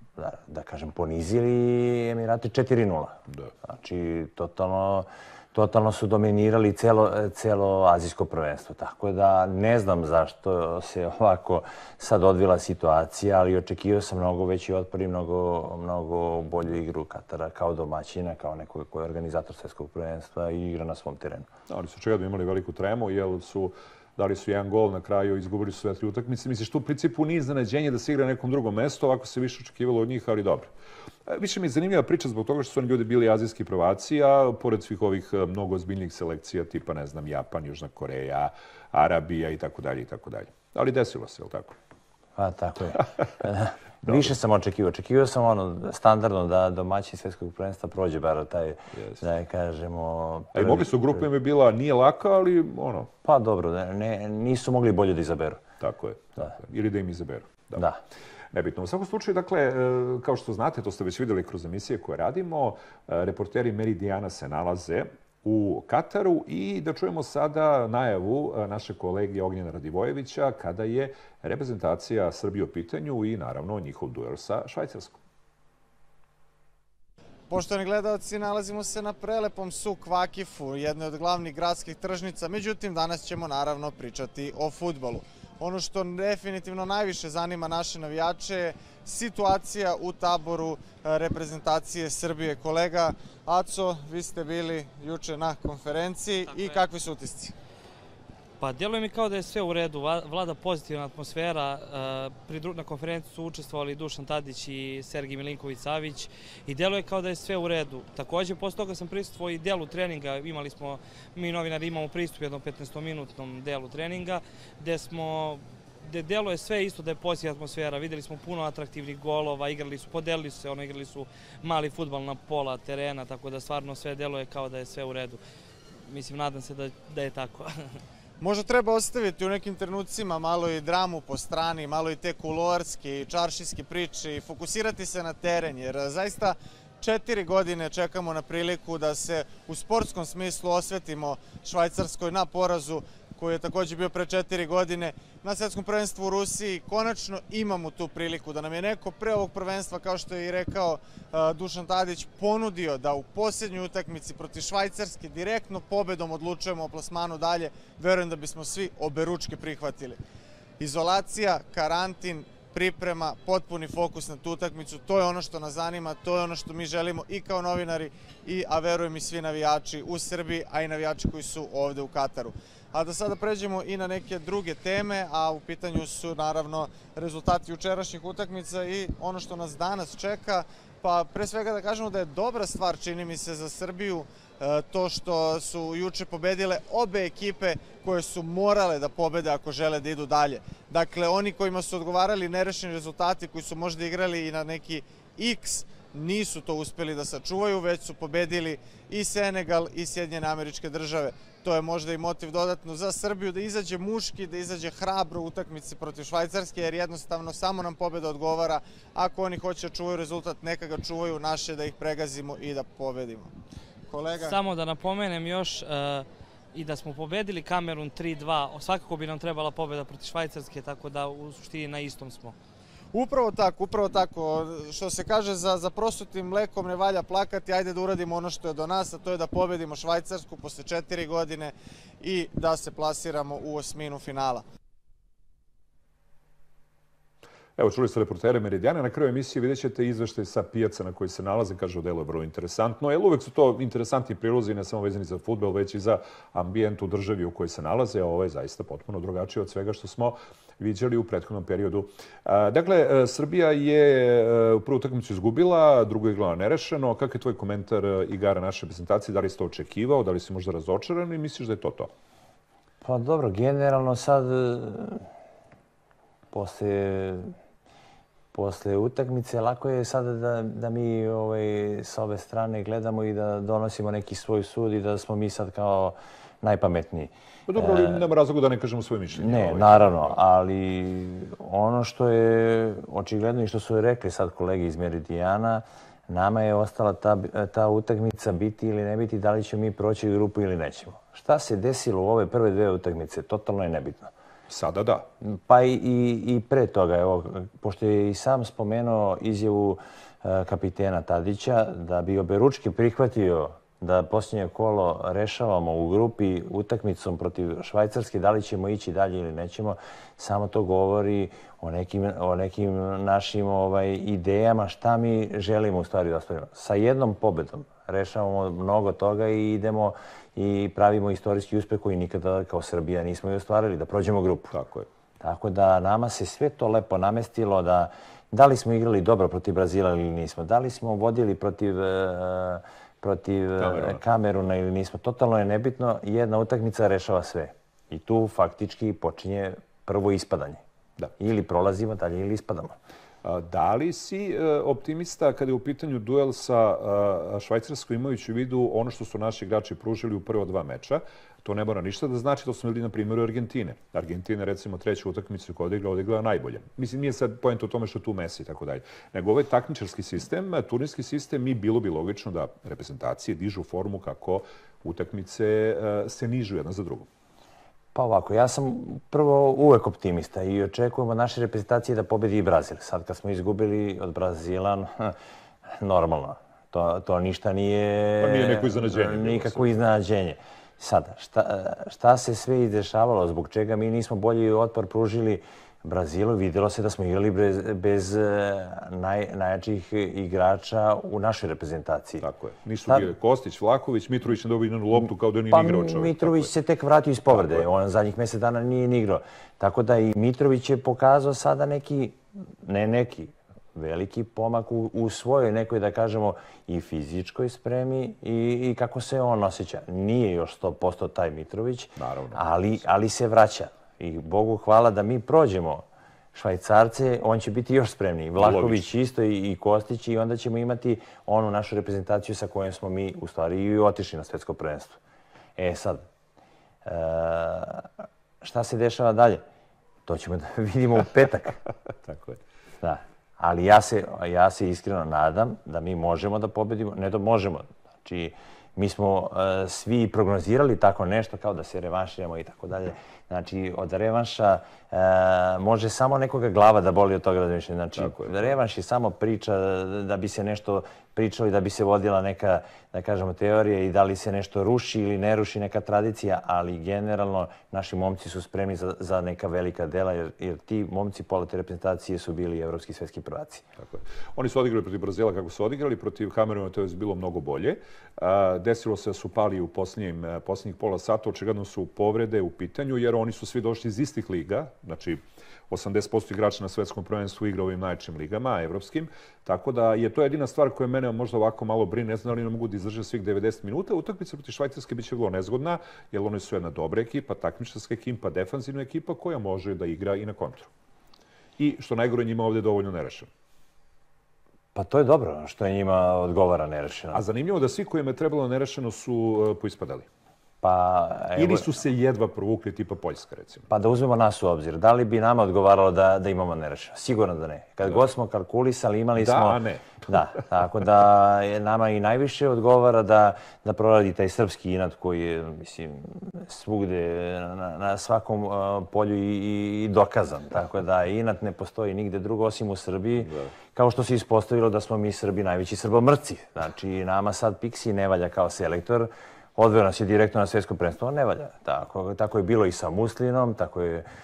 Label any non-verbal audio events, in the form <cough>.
da, da kažem, ponizili Emirati 4-0. Da. Znači, totalno totalno su dominirali celo, celo azijsko prvenstvo. Tako da ne znam zašto se ovako sad odvila situacija, ali očekivao sam mnogo veći otpor i mnogo, mnogo bolju igru Katara kao domaćina, kao nekoga koji je organizator svetskog prvenstva i igra na svom terenu. Da, oni su čega imali veliku tremu, jer su dali su jedan gol na kraju, izgubili su sve tri utakmice. Misliš, tu u principu nije iznenađenje da se igra na nekom drugom mestu, ovako se više očekivalo od njih, ali dobro. Više mi je zanimljiva priča zbog toga što su oni ljudi bili azijski prvaci, a pored svih ovih e, mnogo ozbiljnih selekcija, tipa, ne znam, Japan, Južna Koreja, Arabija i tako dalje i tako dalje. Ali desilo se, je tako? Pa, tako je. <laughs> Više sam očekivao. Očekivao sam ono standardno da domaćin svetskog prvenstva prođe bar taj, yes. da je kažemo... Prvi, A i mogli su grupa im je bila, nije laka, ali ono... Pa dobro, ne, nisu mogli bolje da izaberu. Tako je. Da. Ili da im izaberu. Da. da. Nebitno. U svakom slučaju, dakle, e, kao što znate, to ste već videli kroz emisije koje radimo, e, reporteri Meridiana se nalaze u Kataru i da čujemo sada najavu e, naše kolege Ognjena Radivojevića kada je reprezentacija Srbije u pitanju i naravno njihov duel sa Švajcarskom. Poštovani gledalci, nalazimo se na prelepom Suk Vakifu, jednoj od glavnih gradskih tržnica, međutim danas ćemo naravno pričati o futbolu. Ono što definitivno najviše zanima naše navijače je situacija u taboru e, reprezentacije Srbije. Kolega Aco, vi ste bili juče na konferenciji Tako i kakvi su utisci? Pa djeluje mi kao da je sve u redu, vlada pozitivna atmosfera. E, na konferenciju su učestvovali Dušan Tadić i Sergij Milinković-Savić i djeluje kao da je sve u redu. Takođe, posle toga sam pristupovao i delu treninga, imali smo, mi novinari imamo pristup jednom 15-minutnom delu treninga, gde smo gde deluje sve isto da je pozitivna atmosfera. Videli smo puno atraktivnih golova, igrali su, podelili su se, ono, igrali su mali futbal na pola terena, tako da stvarno sve deluje kao da je sve u redu. Mislim, nadam se da, da je tako. <laughs> Možda treba ostaviti u nekim trenucima malo i dramu po strani, malo i te kuloarske i čaršijske priče i fokusirati se na teren, jer zaista četiri godine čekamo na priliku da se u sportskom smislu osvetimo Švajcarskoj na porazu koji je takođe bio pre četiri godine na svetskom prvenstvu u Rusiji. Konačno imamo tu priliku da nam je neko pre ovog prvenstva, kao što je i rekao uh, Dušan Tadić, ponudio da u posljednjoj utakmici proti Švajcarske direktno pobedom odlučujemo o plasmanu dalje. Verujem da bismo svi oberučke prihvatili. Izolacija, karantin, priprema, potpuni fokus na tu utakmicu, to je ono što nas zanima, to je ono što mi želimo i kao novinari, i, a verujem i svi navijači u Srbiji, a i navijači koji su ovde u Kataru. A da sada pređemo i na neke druge teme, a u pitanju su naravno rezultati jučerašnjih utakmica i ono što nas danas čeka, pa pre svega da kažemo da je dobra stvar, čini mi se, za Srbiju, e, to što su juče pobedile obe ekipe koje su morale da pobede ako žele da idu dalje. Dakle, oni kojima su odgovarali nerešeni rezultati, koji su možda igrali i na neki X, nisu to uspeli da sačuvaju, već su pobedili i Senegal i Sjedinjene američke države. To je možda i motiv dodatno za Srbiju da izađe muški, da izađe hrabro u utakmici protiv Švajcarske, jer jednostavno samo nam pobeda odgovara. Ako oni hoće da čuvaju rezultat, neka ga čuvaju, naše da ih pregazimo i da pobedimo. Kolega? Samo da napomenem još, uh, i da smo pobedili Kamerun 3-2, svakako bi nam trebala pobeda protiv Švajcarske, tako da u suštini na istom smo. Upravo tako, upravo tako. Što se kaže, za, za prosutim mlekom ne valja plakati, ajde da uradimo ono što je do nas, a to je da pobedimo Švajcarsku posle četiri godine i da se plasiramo u osminu finala. Evo, čuli ste reportere Meridijana. Na kraju emisije vidjet ćete izveštaj sa pijaca na koji se nalaze. Kaže, delo je vrlo interesantno. Jer uvek su to interesantni prilozi, ne samo vezani za futbol, već i za ambijent u državi u kojoj se nalaze. A ovo je zaista potpuno drugačije od svega što smo viđali u prethodnom periodu. Dakle, e, Srbija je e, u prvu utakmicu izgubila, drugo je igrala nerešeno. Kakav je tvoj komentar e, igara naše prezentacije? Da li si to očekivao? Da li si možda razočaran i misliš da je to to? Pa dobro, generalno sad posle posle utakmice. Lako je sada da, da mi ovaj, sa ove strane gledamo i da donosimo neki svoj sud i da smo mi sad kao najpametniji. Pa dobro, ali nema razloga da ne kažemo svoje mišljenje. Ne, ovaj. naravno, ali ono što je očigledno i što su rekli sad kolege iz Meridijana, nama je ostala ta, ta utakmica biti ili ne biti, da li ćemo mi proći grupu ili nećemo. Šta se desilo u ove prve dve utakmice, totalno je nebitno. Sada da. Pa i, i, i pre toga, evo, pošto je i sam spomenuo izjavu e, kapitena Tadića da bi oberučki prihvatio da posljednje kolo rešavamo u grupi utakmicom protiv Švajcarske, da li ćemo ići dalje ili nećemo, samo to govori o nekim, o nekim našim ovaj, idejama šta mi želimo u stvari da ostavimo. Sa jednom pobedom rešavamo mnogo toga i idemo i pravimo istorijski uspeh koji nikada kao Srbija nismo i ostvarili, da prođemo grupu. Tako je. Tako da nama se sve to lepo namestilo da da li smo igrali dobro protiv Brazila ili nismo, da li smo vodili protiv, e, protiv e, Kameruna. Kameruna ili nismo. Totalno je nebitno, jedna utakmica rešava sve. I tu faktički počinje prvo ispadanje. Da. Ili prolazimo dalje ili ispadamo. Da li si e, optimista kada je u pitanju duel sa Švajcarskom imajući u vidu ono što su naši igrači pružili u prvo dva meča? To ne mora ništa da znači da smo bili na primjeru Argentine. Argentina, recimo, treću utakmicu koju odigrala, odigrala najbolje. Mislim, nije sad pojent u tome što tu Messi i tako dalje. Nego ovaj takmičarski sistem, turnirski sistem, mi bilo bi logično da reprezentacije dižu formu kako utakmice e, se nižu jedna za drugom. Pa ovako, ja sam prvo uvek optimista i očekujemo naše reprezentacije da pobedi i Brazil. Sad kad smo izgubili od Brazila, <laughs> normalno, to, to ništa nije... Pa nije neko iznenađenje. Nikako iznenađenje. Sada, šta, šta se sve izdešavalo, zbog čega mi nismo bolji otpor pružili Brazilu, videlo se da smo igrali bez, bez e, naj, najjačih igrača u našoj reprezentaciji. Tako je. Nisu Ta... bili Kostić, Vlaković, Mitrović ne dobio jednu loptu kao da nije pa, igrao čovjek. Mitrović se tek vratio iz povrede. On zadnjih mjesec dana nije ni igrao. Tako da i Mitrović je pokazao sada neki, ne neki, veliki pomak u, u svojoj nekoj, da kažemo, i fizičkoj spremi i, i kako se on osjeća. Nije još 100% taj Mitrović, Naravno. ali, ali se vraća. I Bogu hvala da mi prođemo Švajcarce, on će biti još spremniji. Vlaković isto i, i Kostić i onda ćemo imati onu našu reprezentaciju sa kojom smo mi u stvari i otišli na svetsko prvenstvo. E sad, šta se dešava dalje? To ćemo da <laughs> vidimo u petak. <laughs> Tako je. Da. Ali ja se, ja se iskreno nadam da mi možemo da pobedimo, ne da možemo, znači mi smo uh, svi prognozirali tako nešto kao da se revanširamo i tako dalje. Znači, od revanša e, može samo nekoga glava da boli od toga razmišljanja. Znači, revanš je samo priča da bi se nešto pričalo i da bi se vodila neka, da kažemo, teorija i da li se nešto ruši ili ne ruši neka tradicija, ali generalno naši momci su spremni za, za neka velika dela, jer, jer ti momci polete reprezentacije su bili evropski svetski prvaci. Tako je. Oni su odigrali protiv Brazila kako su odigrali, protiv Kameruna to je bilo mnogo bolje. A, desilo se da su pali u posljednjim, posljednjih pola sata, očigledno su povrede u pitanju, jer oni su svi došli iz istih liga, znači 80% igrača na svetskom prvenstvu igra u ovim najčim ligama, evropskim, tako da je to jedina stvar koja mene možda ovako malo brine, ne znam da li ne mogu da izdrže svih 90 minuta. Utakmica protiv Švajcarske biće vrlo nezgodna, jer oni su jedna dobra ekipa, takmičarska ekipa, defanzivna ekipa koja može da igra i na kontru. I što najgore njima ovde dovoljno nerešeno. Pa to je dobro, što je njima odgovara nerešeno. A zanimljivo da svi kojima je trebalo nerešeno su uh, poispadali. Pa, evo, Ili su se jedva provukli, tipa Poljska, recimo? Pa da uzmemo nas u obzir. Da li bi nama odgovaralo da, da imamo nerešeno? Sigurno da ne. Kad da. god smo kalkulisali, imali da, smo... Da, a ne. <laughs> Da, tako da je nama i najviše odgovara da, da proradi taj srpski inat koji je, mislim, svugde, na, na svakom uh, polju i, i, dokazan. Tako da inat ne postoji nigde drugo osim u Srbiji. Da. Kao što se ispostavilo da smo mi Srbi najveći srbomrci. Znači, nama sad Pixi ne valja kao selektor, odveo nas je direktno na svjetsko prvenstvo. Ne valja. Tako, tako je bilo i sa Muslinom, tako je,